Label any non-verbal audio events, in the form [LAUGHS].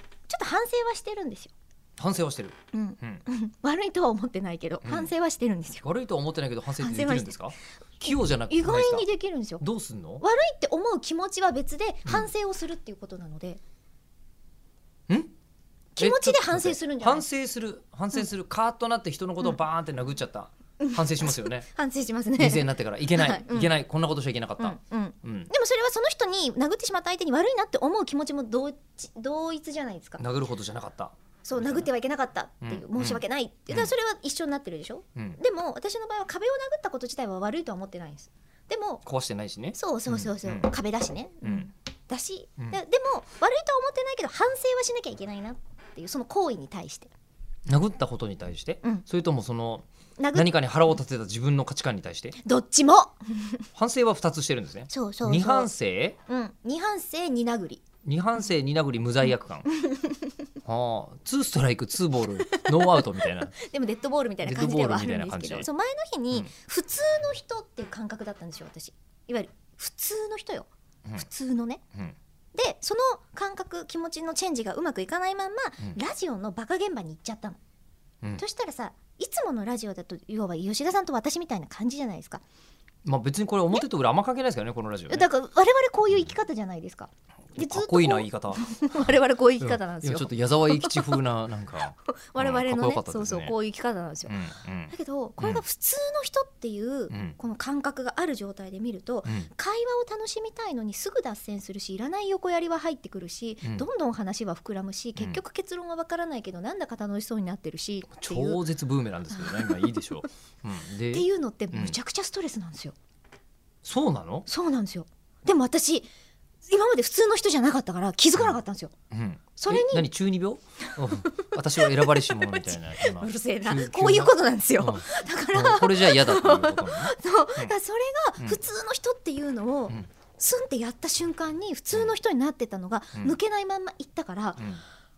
ちょっと反省はしてるんですよ、反省はしてる、うん、うん、悪いとは思ってないけど、うん反省はしてるんですよ悪いとは思ってないけど反省ってできるんですか器用じゃなくて意外にでできるんですよどうすんの悪いって思う気持ちは別で反省をするっていうことなので、ん気持ちで反省するんじゃない反省する反省する、カーッとなって人のことをバーンって殴っちゃった、反省します [LAUGHS] よね反省しますね人生になってからいけない、はいいうんけないこんなことしちゃいけなかっうん、うたん、でもうん、それはその人に殴ってしまった相手に悪いなって思う気持ちも同一同一じゃないですか殴るほどじゃなかった、そう殴ってはいけなかったっていう、うん申し訳ないっていううんだからそれは一緒になってるでしょ、うん、でも私の場合は壁を殴ったこと自体は悪いとは思ってないんですでも壊してないしねそうそうそうそう、うん壁だしね、うんだし、うんだでも悪いとは思ってないけど反省はしなきゃいけないなっていうその行為に対して殴ったことに対して、うんそれともその殴っ何かに腹を立てた自分の価値観に対してどっちも反省は2つしてるんですねそうそうそう二反省うん、二反省二殴り二反省二殴り無 [LAUGHS] 罪悪感はあツーストライクツーボールノーアウトみたいなでもデッドボールみたいな感じではあデるんッドボールみたいなで感すじけどそう前の日うにん普通の人っていう感覚だったんですよ私いわゆる普通の人よ、うん普通のねうんでその感覚気持ちのチェンジがうまくいかないまんま、うんラジオのバカ現場に行っちゃったの、うんそしたらさいつものラジオだと要は吉田さんと私みたいな感じじゃないですかまあ別にこれ表と裏あんま関係ないですからねこのラジオねだから我々こういう生き方じゃないですかでかっこいいな言いずっ [LAUGHS] 方とこう我々こういう生き方なんです今よちょっと矢沢永吉風なな [LAUGHS] んか我々うんかのっこよねかったですそねうそうこういう生き方なんですようんうんだけどこれが普通の人っていう、うんこの感覚がある状態で見ると、うん会話を楽しみたいのにすぐ脱線するしいらない横やりは入ってくるし、うんどんどん話は膨らむし結局結論はわからないけど、なんだか楽しそうになってるしっていうっ超絶ブーメランですけどね今いいでしょう、うん、でていうのってむちゃくちゃストレスなんですよ、そうなの、そうなんですよでも私今まで普通の人じゃなかったから気づかなかったんですよ、うん、それにえ何中 [LAUGHS] 二病、うん私は選ばれし者みたいな今うるせえな急こういうことなんですよ、うんだか急ら、なうんこれじゃ嫌だっていうことなのねそううんだからそれが普通の人っていうのを、うんスンってやった瞬間に普通の人になってたのがうん抜けないまんまいったから、